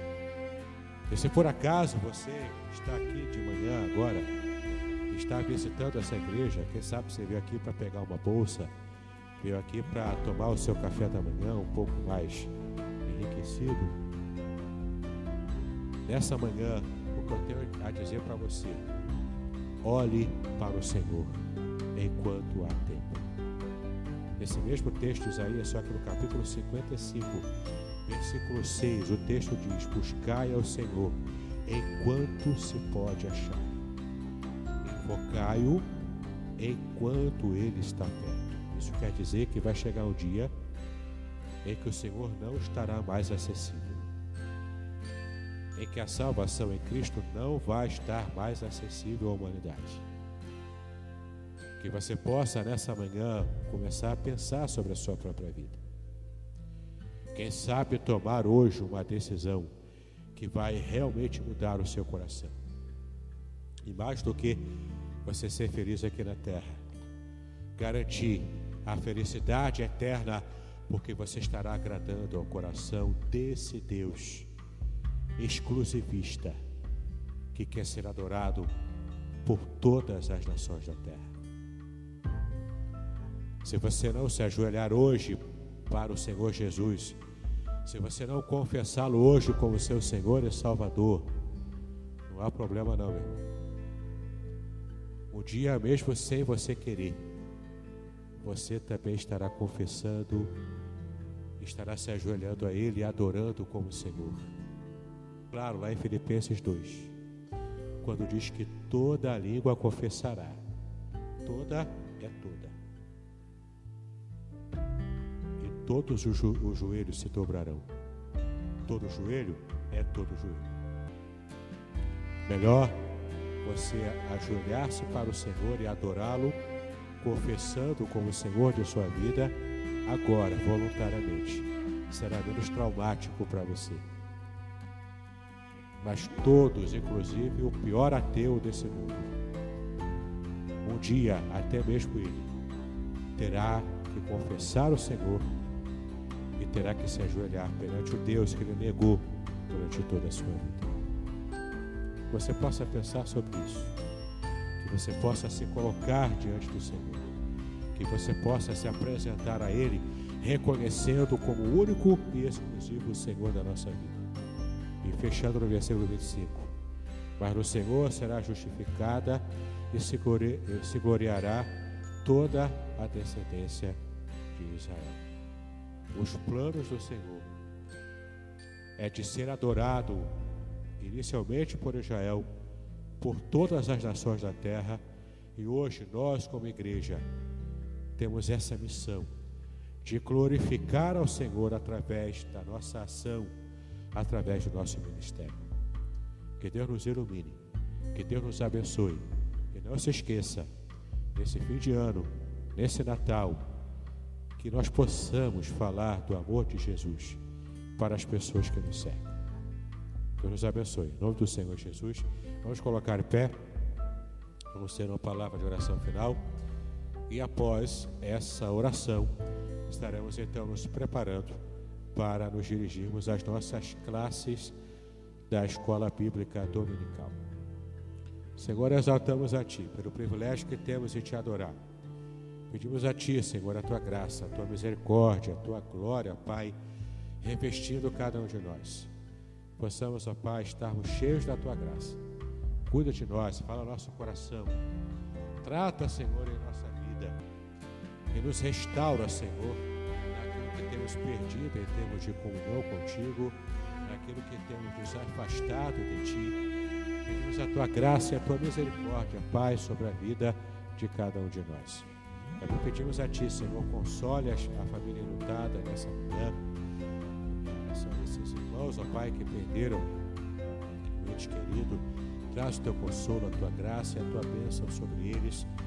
E se por acaso você está aqui de manhã agora, está visitando essa igreja, quem sabe você veio aqui para pegar uma bolsa, veio aqui para tomar o seu café da manhã um pouco mais enriquecido. Nessa manhã, o que eu tenho a dizer para você, olhe para o Senhor enquanto há tempo. Esse mesmo texto, Isaías, só que no capítulo 55, Versículo 6, o texto diz: Buscai ao Senhor enquanto se pode achar. Invocai-o enquanto ele está perto. Isso quer dizer que vai chegar um dia em que o Senhor não estará mais acessível. Em que a salvação em Cristo não vai estar mais acessível à humanidade. Que você possa nessa manhã começar a pensar sobre a sua própria vida quem sabe tomar hoje uma decisão que vai realmente mudar o seu coração. E mais do que você ser feliz aqui na terra, garantir a felicidade eterna, porque você estará agradando ao coração desse Deus exclusivista que quer ser adorado por todas as nações da terra. Se você não se ajoelhar hoje para o Senhor Jesus, se você não confessá-lo hoje como seu Senhor e Salvador, não há problema não, meu irmão. Um dia mesmo sem você querer, você também estará confessando, estará se ajoelhando a Ele e adorando como Senhor. Claro, lá em Filipenses 2, quando diz que toda a língua confessará, toda é toda todos os, jo os joelhos se dobrarão. Todo joelho é todo joelho. Melhor você ajoelhar-se para o Senhor e adorá-lo, confessando como Senhor de sua vida, agora, voluntariamente. Será menos traumático para você. Mas todos, inclusive o pior ateu desse mundo, um dia, até mesmo ele, terá que confessar o Senhor e terá que se ajoelhar perante o Deus que ele negou durante toda a sua vida. Você possa pensar sobre isso, que você possa se colocar diante do Senhor, que você possa se apresentar a Ele, reconhecendo como o único e exclusivo Senhor da nossa vida. E fechando no versículo 25: Mas no Senhor será justificada e se gloriará toda a descendência de Israel os planos do Senhor é de ser adorado inicialmente por Israel, por todas as nações da terra, e hoje nós, como igreja, temos essa missão de glorificar ao Senhor através da nossa ação, através do nosso ministério. Que Deus nos ilumine, que Deus nos abençoe. E não se esqueça, nesse fim de ano, nesse Natal, que nós possamos falar do amor de Jesus para as pessoas que nos seguem. Deus nos abençoe. Em nome do Senhor Jesus, vamos colocar em pé. Vamos ter uma palavra de oração final. E após essa oração, estaremos então nos preparando para nos dirigirmos às nossas classes da Escola Bíblica Dominical. Senhor, exaltamos a Ti pelo privilégio que temos de Te adorar Pedimos a Ti, Senhor, a Tua graça, a Tua misericórdia, a Tua glória, Pai, revestindo cada um de nós. Possamos, ó Pai, estarmos cheios da Tua graça. Cuida de nós, fala nosso coração. Trata, Senhor, em nossa vida. E nos restaura, Senhor, naquilo que temos perdido em termos de comunhão contigo, naquilo que temos nos afastado de Ti. Pedimos a Tua graça e a Tua misericórdia, Pai, sobre a vida de cada um de nós. Que pedimos a Ti, Senhor, console a família lutada nessa manhã. São esses irmãos, ó Pai, que perderam um ente querido. Traz o teu consolo, a tua graça e a tua bênção sobre eles